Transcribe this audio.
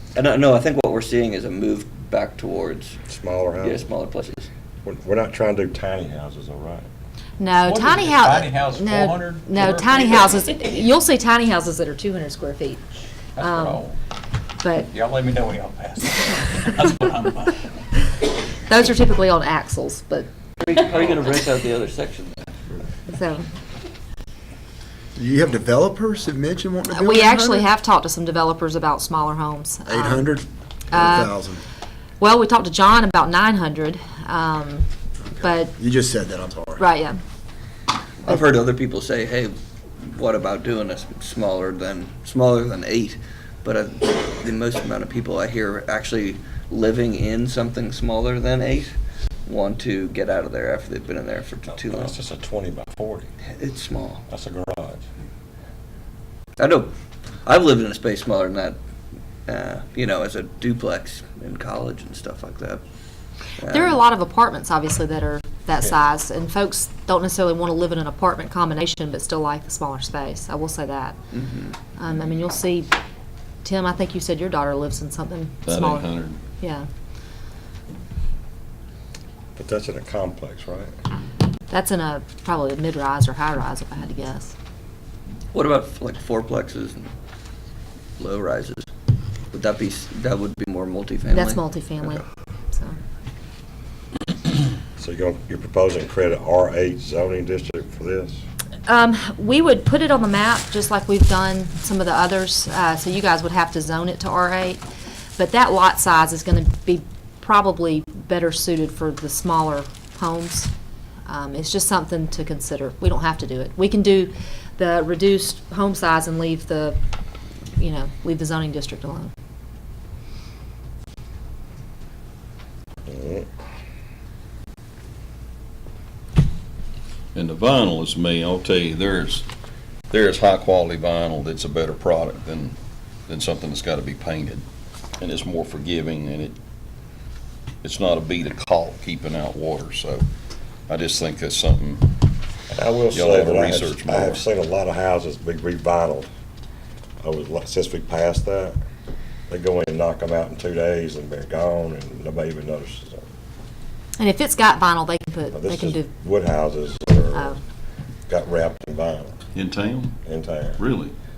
I don't know. I think what we're seeing is a move back towards smaller yeah, houses. smaller places. We're, we're not trying to do tiny houses, all right? No, What is tiny it, house. tiny house, no, 400 No, square tiny feet? houses, you'll see tiny houses that are two hundred square feet, That's what Um, I want. but Y'all let me know when y'all pass. That's what I'm buying. those are typically on axles, but, How are you going to rent out the other section? so. You have developers that mentioned wanting to build We actually have talked to some developers about smaller homes. um, Eight uh, hundred, one thousand. Well, we talked to John about nine hundred, um, but, You just said that, I'm sorry. right, yeah. I've heard other people say, "Hey, what about doing a s- smaller than smaller than eight? But I, the most amount of people I hear actually living in something smaller than eight want to get out of there after they've been in there for t- too long. That's just a twenty by forty. It's small. That's a garage. I know. I've lived in a space smaller than that. Uh, you know, as a duplex in college and stuff like that. There are a Um, lot of apartments, obviously, that are that Yeah. size, and folks don't necessarily want to live in an apartment combination, but still like the smaller space. I will say that. mhm. Um, I mean, you'll see, Tim, I think you said your daughter lives in something About smaller. eight hundred. Yeah, But that's in a complex, right? that's in a, probably a mid-rise or high-rise, if I had to guess. What about f- like fourplexes and low rises? Would that be s- that would be more multifamily? That's multifamily, Okay. so. So you're, you're proposing create a R eight zoning district for this? Um, we would put it on the map, just like we've done some of the others, uh, so you guys would have to zone it to R8. But that lot size is gonna be probably better suited for the smaller homes. Um, it's just something to consider. We don't have to do it. We can do the reduced home size and leave the, you know, leave the zoning district alone. Mhm. And the vinyl is me, I'll tell you, there's, there's high-quality vinyl that's a better product than, than something that's gotta be painted. And it's more forgiving and it, it's not a bead of caulk keeping out water, so I just think that's something, I will Y'all say have to that I research have, I more. have seen a lot of houses be revinyled over, the la- since we passed that. They go in and knock them out in two days and they're gone and nobody even notices them. And if it's got vinyl, they can Now, put, they Oh, This can is do, wood houses that oh, are, got wrapped in vinyl in town, in town. really?